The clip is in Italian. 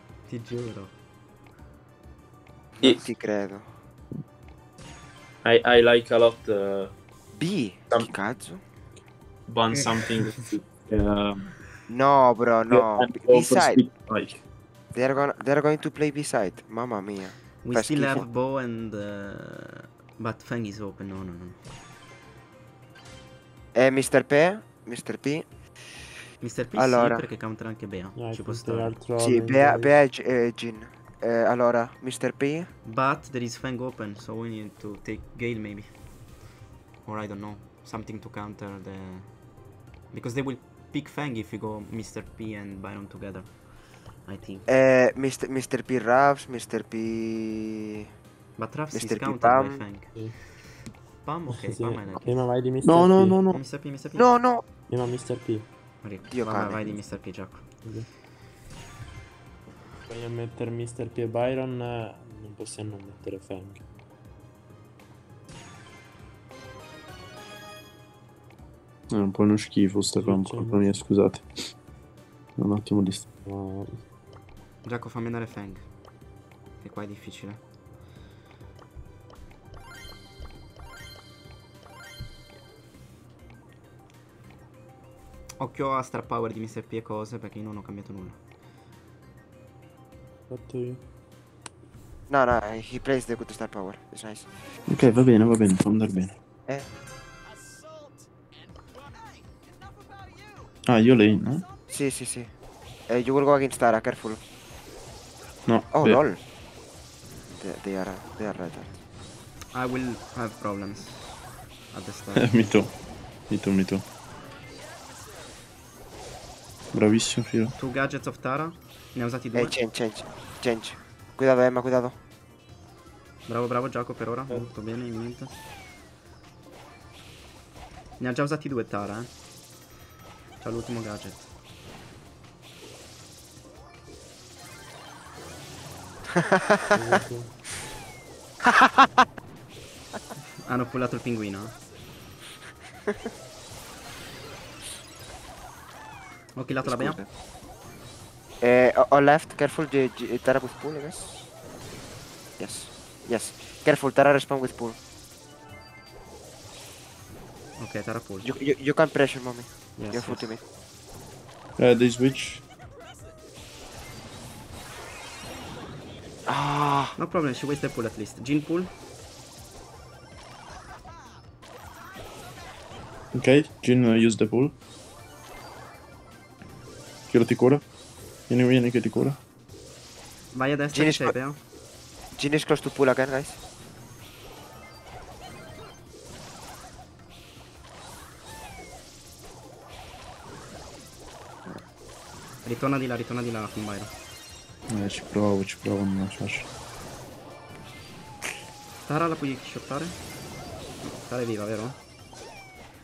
Ti giuro. Non ti credo. I, I like a lot uh, B? Tam- Chi cazzo? ban something. uh, No, bro, no. and B- They're gonna, they're going to play B-side. Mamma mia. We Fa still schifo. have bow and... uh, but Fang is open, no, no, no. Eh, Mr. P? Mr. P? Mr. P Allora. sì, perché counter anche Bea. Dai, Ci può stare. Sì, Bea. Bea e G- e Jin. Eh, allora, Mr. P? But there is Fang open, so we need to take Gale maybe. Or I don't know. something to counter the because they will pick Fang if you go Mr. P and Byron together. I think. Eh, Mr. Mr. P Ravs, Mr. P... But Rafs is Mr. P Pam. Sì. Pam, ok, Sì. Pam I like it. Prima vai di Mr. No, P. no, no, no. Mr. P, Mr. P. No, no! Prima Mr. P. Dio vabbè, cane. vai di Mr. P, Giacomo. Voglio mettere Mr. P e Byron, non possiamo mettere Fang. È un po' uno schifo sta Sì, mia, scusate. Un attimo di... Ma Giacomo, fammi andare Fang. Che qua è difficile. Occhio a Star Power di Mr. P e cose perché io non ho cambiato nulla. fatto io. No, no, he plays the good star power. It's nice. Ok, va bene, va bene, può andare bene. Eh, Ah, io lane, no? sì, sì, sì. Eh, you will go against Tara, careful. No, Oh, beh, lol. They, they are, they are right. I will have problems at the start. mi to. Mi to, mi to. Bravissimo, Filo. Two gadgets of Tara. Ne ha usati due. Eh, change, change, change. Cuidado, Emma, cuidado. Bravo, bravo Giacomo per ora. Molto bene, niente. Ne ha già usati due Tara, eh. C'ha l'ultimo gadget. Hanno pullato il pinguino. eh. Ho killato la Bea. Eh, o- on left, careful, Tara with pull, I guess. Yes, yes. Careful, Tara respawn with pull. Ok, Tara pull. You, you, you can pressure, mommy. Yes, you have yes. ultimate. Eh, dei switch. Ah, No problem, she wasted pull at least. Jin pull. Ok, Jin uh, use the pull. Chilo ti cura. Vieni, vieni che ti cura. Vai a destra, Jin c'è is- Bea. Jin is close to pull again, guys. Ritorna di là, ritorna di là con Byron. Eh, ci provo, ci provo, non è facile. Tara la puoi shottare? Tara è viva, vero?